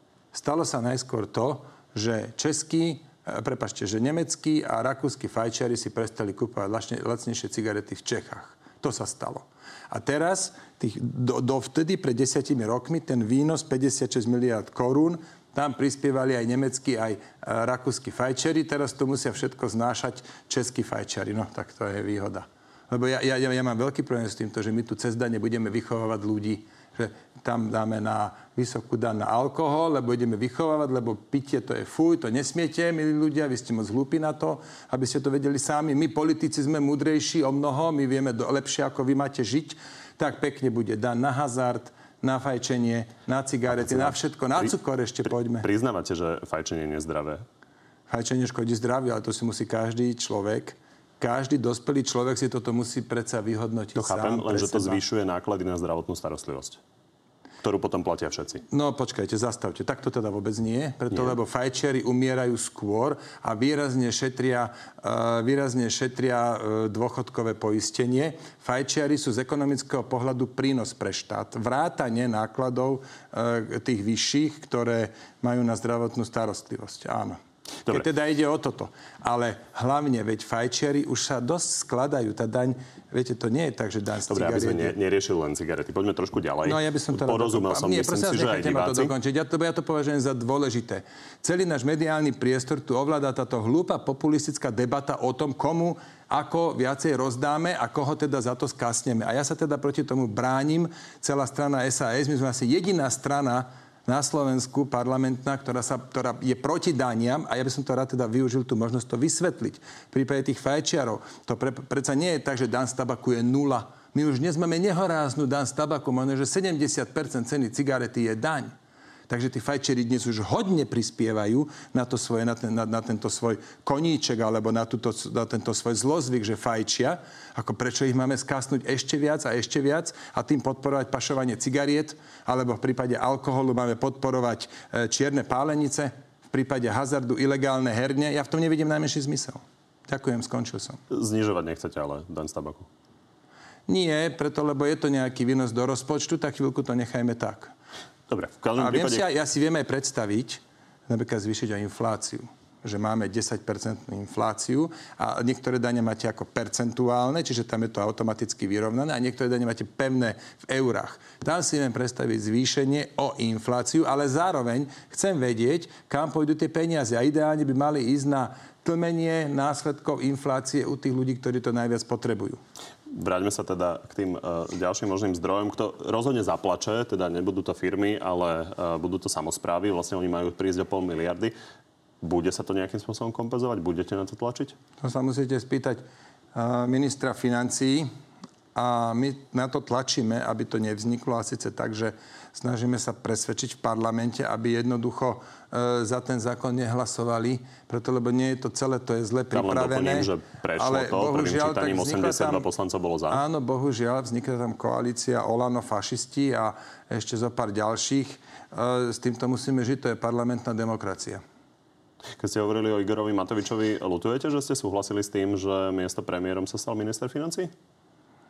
Stalo sa najskôr to, že českí, e, prepašte, že nemeckí a rakúsky fajčiari si prestali kúpovať lacnejšie cigarety v Čechách. To sa stalo. A teraz, tých, do, dovtedy, pred desiatimi rokmi, ten výnos 56 miliard korún tam prispievali aj nemeckí, aj e, rakúsky fajčeri. Teraz to musia všetko znášať českí fajčeri. No, tak to je výhoda. Lebo ja, ja, ja mám veľký problém s týmto, že my tu cez dane budeme vychovávať ľudí, že tam dáme na vysokú dan na alkohol, lebo ideme vychovávať, lebo pitie to je fuj, to nesmiete, milí ľudia, vy ste moc hlúpi na to, aby ste to vedeli sami. My politici sme múdrejší o mnoho, my vieme do, lepšie, ako vy máte žiť, tak pekne bude dan na hazard, na fajčenie, na cigarety, na všetko, na cukor ešte poďme. Priznávate, že fajčenie je nezdravé? Fajčenie škodí zdraviu, ale to si musí každý človek každý dospelý človek si toto musí predsa vyhodnotiť to chápem, sám len že to zvyšuje náklady na zdravotnú starostlivosť ktorú potom platia všetci. No počkajte, zastavte. Tak to teda vôbec nie, preto nie. lebo fajčiari umierajú skôr a výrazne šetria, uh, výrazne šetria uh, dôchodkové poistenie. Fajčiari sú z ekonomického pohľadu prínos pre štát. Vrátanie nákladov uh, tých vyšších, ktoré majú na zdravotnú starostlivosť. Áno. Dobre. Keď teda ide o toto. Ale hlavne, veď fajčiari už sa dosť skladajú. Tá daň Viete, to nie je tak, že daň z Dobre, aby sme ne, neriešili len cigarety. Poďme trošku ďalej. No ja by som to Porozumel som, nie, myslím si, že aj diváci. to dokončiť. Ja to, ja to považujem za dôležité. Celý náš mediálny priestor tu ovláda táto hlúpa populistická debata o tom, komu ako viacej rozdáme a koho teda za to skasneme. A ja sa teda proti tomu bránim. Celá strana SAS, my sme asi jediná strana, na Slovensku parlamentná, ktorá, sa, ktorá je proti daniam a ja by som to rád teda využil tú možnosť to vysvetliť. V prípade tých fajčiarov to pre, predsa nie je tak, že dan z tabaku je nula. My už dnes máme nehoráznu dan z tabaku, možno, že 70% ceny cigarety je daň. Takže tí fajčeri dnes už hodne prispievajú na, to svoje, na, ten, na, na tento svoj koníček alebo na, túto, na tento svoj zlozvyk, že fajčia. Ako prečo ich máme skásnuť ešte viac a ešte viac a tým podporovať pašovanie cigariet, alebo v prípade alkoholu máme podporovať e, čierne pálenice, v prípade hazardu ilegálne herne. Ja v tom nevidím najmenší zmysel. Ďakujem, skončil som. Znižovať nechcete ale daň z tabaku? Nie, preto lebo je to nejaký výnos do rozpočtu, tak chvíľku to nechajme tak. Dobre, v každom prípade... si, ja, ja si viem aj predstaviť, napríklad zvýšiť aj infláciu že máme 10% infláciu a niektoré dane máte ako percentuálne, čiže tam je to automaticky vyrovnané a niektoré dane máte pevné v eurách. Tam si viem predstaviť zvýšenie o infláciu, ale zároveň chcem vedieť, kam pôjdu tie peniaze a ideálne by mali ísť na tlmenie následkov inflácie u tých ľudí, ktorí to najviac potrebujú. Vráťme sa teda k tým uh, ďalším možným zdrojom. Kto rozhodne zaplače, teda nebudú to firmy, ale uh, budú to samozprávy. Vlastne oni majú prísť o pol miliardy. Bude sa to nejakým spôsobom kompenzovať? Budete na to tlačiť? To sa musíte spýtať uh, ministra financií. A my na to tlačíme, aby to nevzniklo. A síce tak, že snažíme sa presvedčiť v parlamente, aby jednoducho za ten zákon nehlasovali, preto lebo nie je to celé, to je zle pripravené. Len doplním, že prešlo ale to, bohužiaľ, prvým čítaním 82 tam, poslancov bolo za. Áno, bohužiaľ, vznikla tam koalícia Olano fašisti a ešte zo pár ďalších. E, s týmto musíme žiť, to je parlamentná demokracia. Keď ste hovorili o Igorovi Matovičovi, lutujete, že ste súhlasili s tým, že miesto premiérom sa stal minister financí?